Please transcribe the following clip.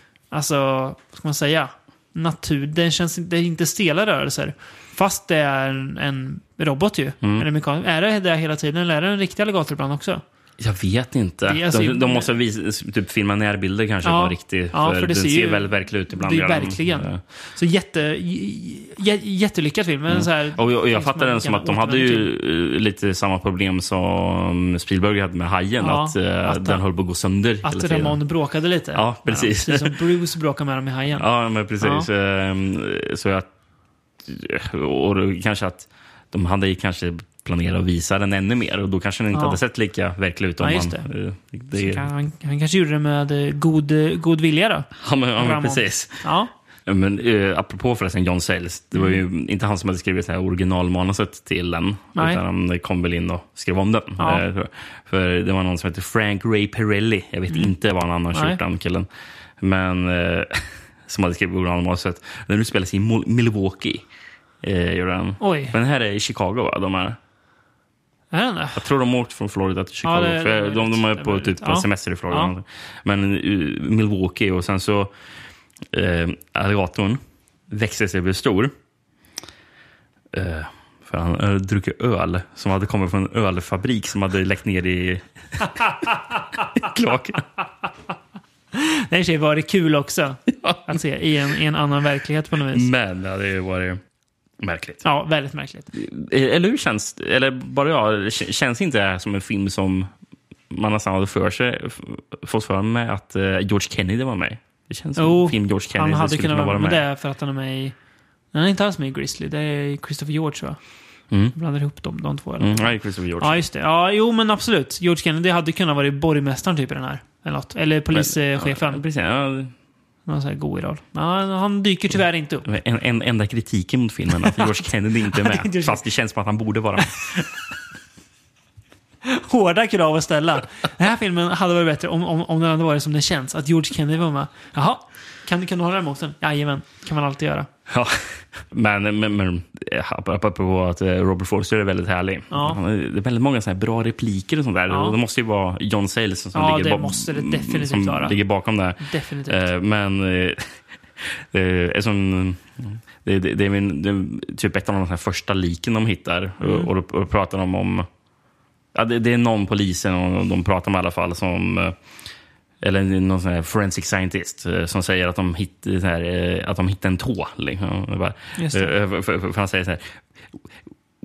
alltså, vad ska man säga? Natur. Den känns inte- det är inte stela rörelser. Fast det är en, en robot ju. Mm. En mekan- är det det hela tiden eller är det en riktig alligator ibland också? Jag vet inte. Det är alltså- de, de måste visa, typ filma närbilder kanske Ja. på riktigt. Ja, för det den ser ser, ju- väldigt verklig ut ibland. det är ju gör den. verkligen. Ja. Mm. Så jätte, j- j- jättelyckad film. Men så här, Och jag, och film jag fattar man den som kan att de hade återvända till. ju eh, lite samma problem som Spielberg hade med Hajen. Ja, att, eh, att- den höll på att gå sönder hela Att tiden. Ramon bråkade lite. Ja, precis. precis som Bruce bråkade med dem i Hajen. Ja, men precis. Ehm, Så jag, och då kanske att de hade ju kanske planerat att visa den ännu mer och då kanske den inte Ja. hade sett lika verklig ut. Om Ja, just man, det. eh, Så det kan, han, han kanske gjorde det med eh, god, eh, god vilja då. ja, men, ja, men Ramon. precis. Ja, Men eh, apropå förresten John Sayles, det var ju inte han som hade skrivit det här originalmanuset till den. Mm. Nej. Utan han kom väl in och skrev om den. Ja. Eh, för- För det var någon som hette Frank Ray Perelli. Jag vet inte vad han annars Mm. Nej. gjort den killen. Men eh, som hade skrivit originalmanuset. Den utspelar sig i Mil- Milwaukee. Eh, gjorde den. Oj. Men den här är i Chicago va? De här. är den det? Jag tror de har åkt från Florida till Chicago. det- det är för möjligt. de, de är Det är på möjligt. typ en Ja. semester i Florida. Ja. eller någonting. Men eh, Milwaukee och sen så... Eh, alligatorn växer sig bli stor. Eh, för han hade druckit öl som hade kommit från en ölfabrik som hade läckt ner i kloaken. Nej, i och för sig var det kul också. Att se i en, i en annan verklighet på något vis. Men det hade ju varit märkligt. Ja, väldigt märkligt. Eh, Eller hur känns Eller bara jag, k- känns inte det här som en film som man nästan hade för sig, f- fått för mig att eh, George Kennedy var med? Det känns som en Jo, film George Kennedy han hade skulle kunnat vara med. med. Det är för att han är med i... Han är inte alls med i Grizzly. Det är Christopher George va? Mm. Jag blandar ihop dem, de två. Eller? Mm, nej, Christopher George. Ja, just det. Ja, jo, men absolut. George Kennedy hade kunnat vara borgmästaren typ i den här. Eller, något. eller Ja, polischefen. precis. Ja, Någon sån här god roll. Ja, han dyker tyvärr inte upp. en, en, enda kritiken mot filmen är att George Kennedy inte är Det är inte med. George- Fast det känns som att han borde vara med. hårda krav att ställa. Den här filmen hade varit bättre om, om, om den hade varit som den känns. Att George Kennedy var med. Jaha, kan, du- kan du hålla emot den? Jajamän, kan man alltid göra. Ja. Men, men, men eh, apropå att eh, Robert Forster är väldigt härlig. Ja. Han har- Det är väldigt många så här bra repliker och sånt där. Ja. Och Det måste ju vara John Sayles som, Ja, ligger, det ba- måste det definitivt som vara. ligger bakom det här. Definitivt. Eh, Men eh, det är som... Det, det, det, är min, det är typ ett av de här första liken de hittar. Mm. Och, och, då- och då pratar de om... Ja, det, det är någon polisen och de pratar med i alla fall som... eh, Eller någon sån här forensic scientist eh, som säger att de, hitt, så här, eh, att de hittar en tå. Liksom. Och Bara, Just det. eh, för, för, för han säger så här...